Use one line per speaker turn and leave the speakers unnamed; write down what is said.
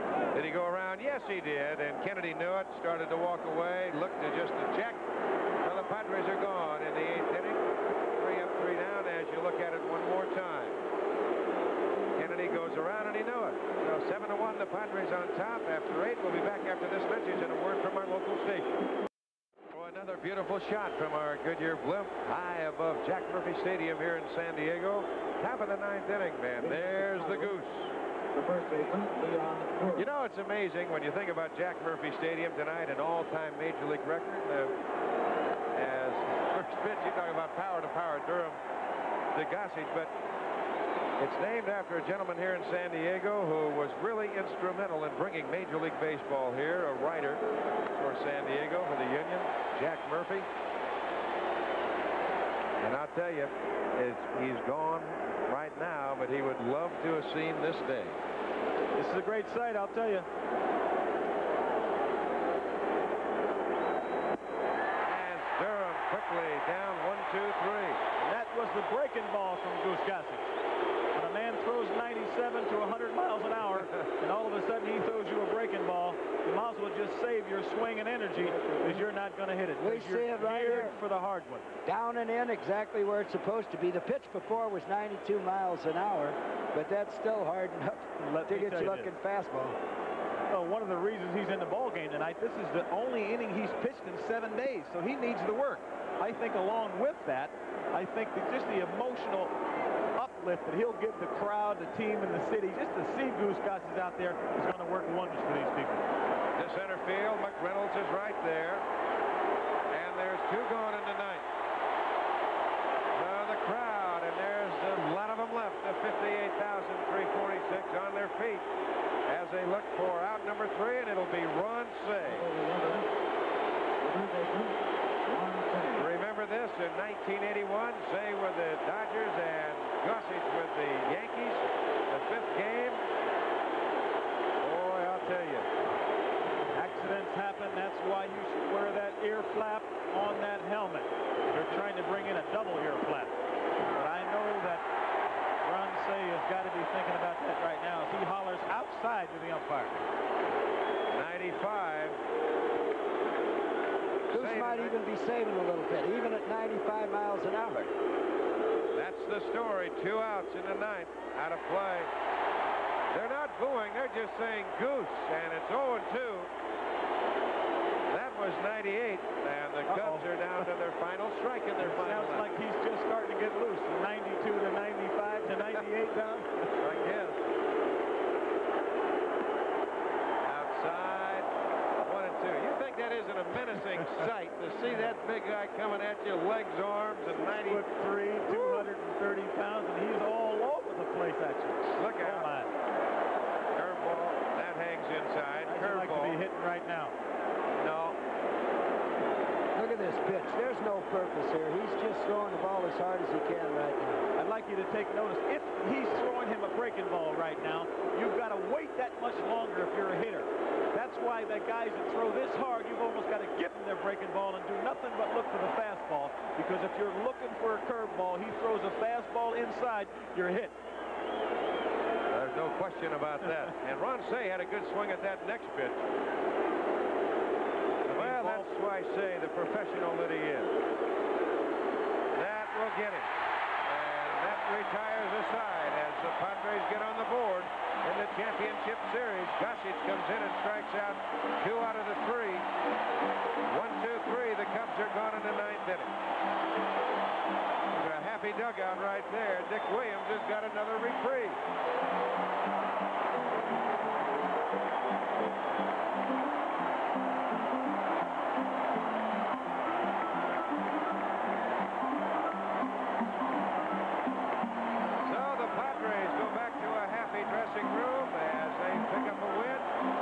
Did he go around? Yes, he did. And Kennedy knew it, started to walk away, looked to just to check. Well, the Padres are gone in the eighth inning. Three up, three down as you look at it one more time. Kennedy goes around and he knew it. So 7 to 1, the Padres on top after eight. We'll be back after this message and a word from our local station. Oh, another beautiful shot from our Goodyear blimp high above Jack Murphy Stadium here in San Diego. Top of the ninth inning, man. There's the goose.
The first baseman, Leon.
You know, it's amazing when you think about Jack Murphy Stadium tonight, an all-time Major League record. Uh, as first pitch, you talk about power to power, Durham to Gossage, but It's named after a gentleman here in San Diego who was really instrumental in bringing Major League Baseball here, a writer for San Diego for the Union, Jack Murphy. And I'll tell you, he's gone right now, but he would love to have seen this day.
This is a great sight, I'll tell you.
And Durham quickly down one, two, three.
And that was the breaking ball from Goose Gossage. When a man throws 97 to 100 miles an hour, and all of a sudden he throws you a breaking ball, you might as well just save your swing and energy because you're not going to hit it.
We
'cause you're
see it right here.
for the hard one.
Down and in exactly where it's supposed to be. The pitch before was 92 miles an hour, but that's still hard enough
Let
to
me
get
tell
you
you
looking fastball.
Well, one of the reasons he's in the ball game tonight, this is the only inning he's pitched in seven days, so he needs the work. I think along with that, I think that just the emotional uplift that he'll give the crowd, the team, and the city, just to see Goose Gossage out there is going to work wonders for these people.
To center field, McReynolds is right there. And there's two gone in the ninth. Uh, the crowd, and there's a lot of them left, the 58,346 on their feet as they look for out number three, and it'll be Ron Cey. Remember this, in 1981, Cey with the Dodgers and Gossage with the Yankees, the fifth game. Boy, I'll tell you,
Accidents happen. That's why you should wear that ear flap on that helmet. They're trying to bring in a double ear flap. But I know that Ron Cey has got to be thinking about that right now as he hollers outside to the umpire.
95.
Goose
Saving
might even be saving a little bit, even at 95 miles an hour.
That's the story. Two outs in the ninth. Out of play. They're not booing. They're just saying goose. And it's 0-2. That was 98. And the Cubs are down to their final strike in their final
Sounds
out.
like he's just starting to get loose. 92 to 95 to 98 down.
I guess. Outside. One and two. You think that isn't a menacing sight to see that big guy coming at you, legs, arms, and 90.
Foot three, 230 pounds, and he's all over the place, actually.
Look
Oh,
out.
my.
Curveball. That hangs inside.
How'd like to be hitting right now?
No.
Look at this pitch. There's no purpose here. He's just throwing the ball as hard as he can right now.
Like you to take notice. If he's throwing him a breaking ball right now, you've got to wait that much longer if you're a hitter. That's why the guys that throw this hard, you've almost got to give them their breaking ball and do nothing but look for the fastball. Because if you're looking for a curveball, he throws a fastball inside, you're hit.
There's no question about that. and Ron Cey had a good swing at that next pitch. Well, that's why Cey, the professional that he is. That will get him. Retires the side as the Padres get on the board in the championship series. Gossage comes in and strikes out two out of the three. One, two, three. The Cubs are gone in the ninth inning. There's a happy dugout right there. Dick Williams has got another reprieve.